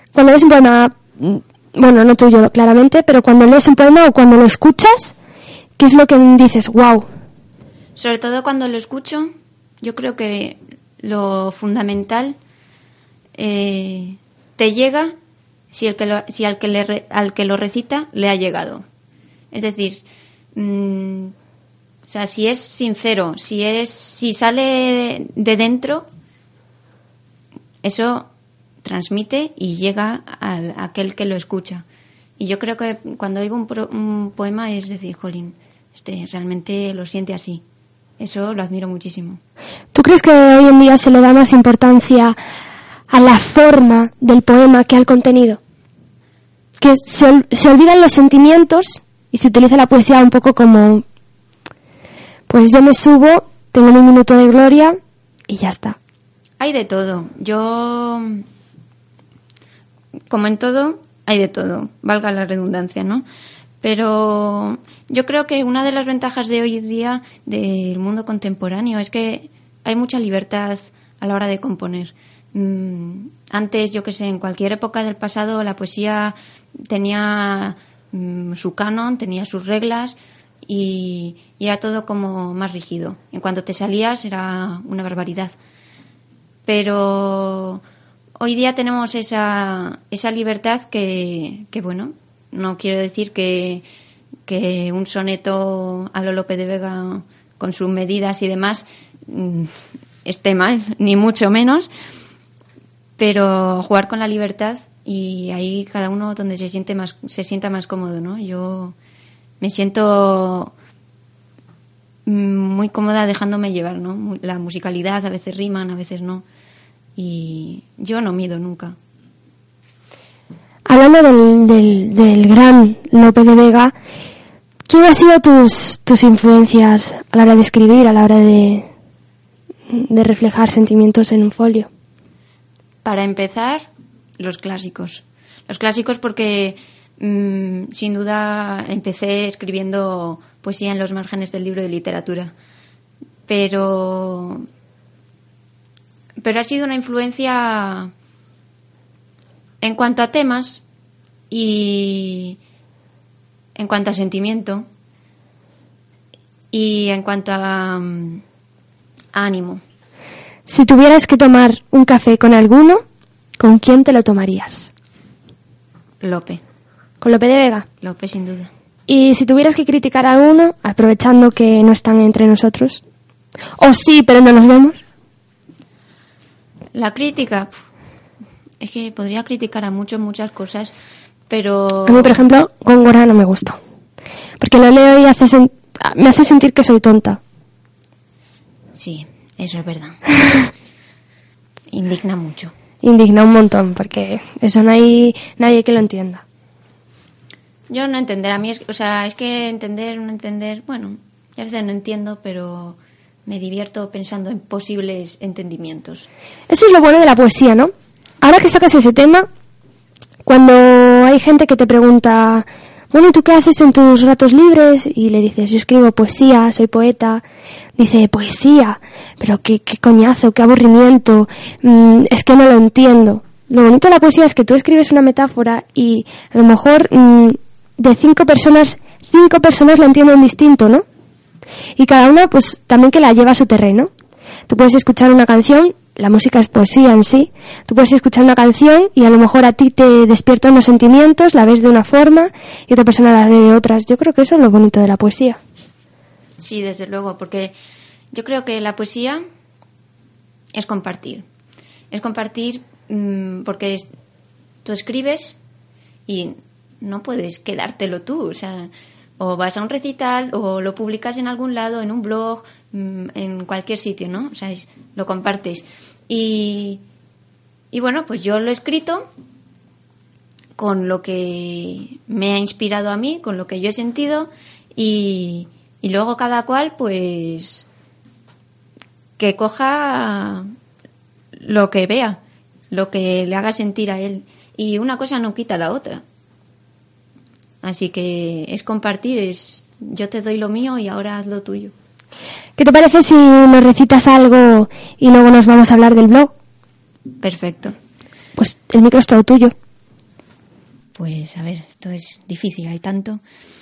Cuando lees un poema, mm, bueno, no tuyo claramente, pero cuando lees un poema o cuando lo escuchas, ¿qué es lo que dices? ¡Wow! sobre todo cuando lo escucho, yo creo que lo fundamental eh, te llega si, el que lo- si al, que le al que lo recita le ha llegado. Es decir, mm, sea, si es sincero, si es si sale de dentro, eso transmite y llega a aquel que lo escucha. Y yo creo que cuando oigo un, pro- un poema es decir, jolín, este realmente lo siente así. Eso lo admiro muchísimo. ¿Tú crees que hoy en día se le da más importancia a la forma del poema que al contenido? Que se, se olvidan los sentimientos y se utiliza la poesía un poco como, pues yo me subo, tengo mi minuto de gloria y ya está. Hay de todo. Yo, como en todo, hay de todo, valga la redundancia, ¿no? Pero yo creo que una de las ventajas de hoy día del mundo contemporáneo es que hay mucha libertad a la hora de componer. Mm, Antes, yo que sé, en cualquier época del pasado, la poesía tenía mm, su canon, tenía sus reglas y, era todo como más rígido. En cuanto te salías era una barbaridad pero hoy día tenemos esa, esa libertad que, que, bueno, no quiero decir que, que un soneto a lo Lope de Vega con sus medidas y demás mm, esté mal, ni mucho menos, pero jugar con la libertad y ahí cada uno donde se siente más se sienta más cómodo, ¿no? Yo me siento mm, muy cómoda dejándome llevar, ¿no? La musicalidad a veces riman, a veces no. Y yo no mido nunca. Hablando del, del, del gran Lope de Vega, ¿quién han sido tus, tus influencias a la hora de escribir, a la hora de, de reflejar sentimientos en un folio? Para empezar, los clásicos. Los clásicos porque mm, sin duda empecé escribiendo poesía en los márgenes del libro de literatura. Pero pero ha sido una influencia en cuanto a temas y en cuanto a sentimiento y en cuanto a, mm, a ánimo. Si tuvieras que tomar un café con alguno, ¿con quién te lo tomarías? Lope, ¿Con Lope de Vega? Lope sin duda. Y si tuvieras que criticar a alguno, aprovechando que no están entre nosotros, o sí, pero no nos vemos, La crítica, es que podría criticar a muchos muchas cosas, pero A mí, por ejemplo, Góngora no me gustó. Porque lo leo y hace sen- me hace sentir que soy tonta. sí, eso es verdad. Indigna mucho. Indigna un montón, porque eso no hay nadie que lo entienda. Yo no entender, a mí es, o sea, es que entender, no entender, bueno, a veces no entiendo, pero me divierto pensando en posibles entendimientos. Eso es lo bueno de la poesía, ¿no? Ahora que sacas ese tema, cuando hay gente que te pregunta, bueno, ¿y tú qué haces en tus ratos libres? Y le dices, yo escribo poesía, soy poeta. Dice, poesía, pero qué, qué coñazo, qué aburrimiento, mm, es que no lo entiendo. Lo bonito de la poesía es que tú escribes una metáfora y a lo mejor mm, de cinco personas, cinco personas la entienden distinto, ¿no? Y cada una, pues también que la lleva a su terreno. Tú puedes escuchar una canción, la música es poesía en sí. Tú puedes escuchar una canción y a lo mejor a ti te despierta unos sentimientos, la ves de una forma y otra persona la ve de otras. Yo creo que eso es lo bonito de la poesía. Sí, desde luego, porque yo creo que la poesía es compartir. Es compartir mm, porque tú escribes y no puedes quedártelo tú. O sea, o vas a un recital o lo publicas en algún lado, en un blog, mm, en cualquier sitio, ¿no? O sea, es- lo compartes. Y, y bueno, pues yo lo he escrito con lo que me ha inspirado a mí, con lo que yo he sentido y, y luego cada cual pues que coja lo que vea, lo que le haga sentir a él y una cosa no quita la otra. Así que es compartir, es yo te doy lo mío y ahora haz lo tuyo. ¿Qué te parece si nos recitas algo y luego nos vamos a hablar del blog? Perfecto. Pues el micro es todo tuyo. Pues a ver, esto es difícil, hay tanto.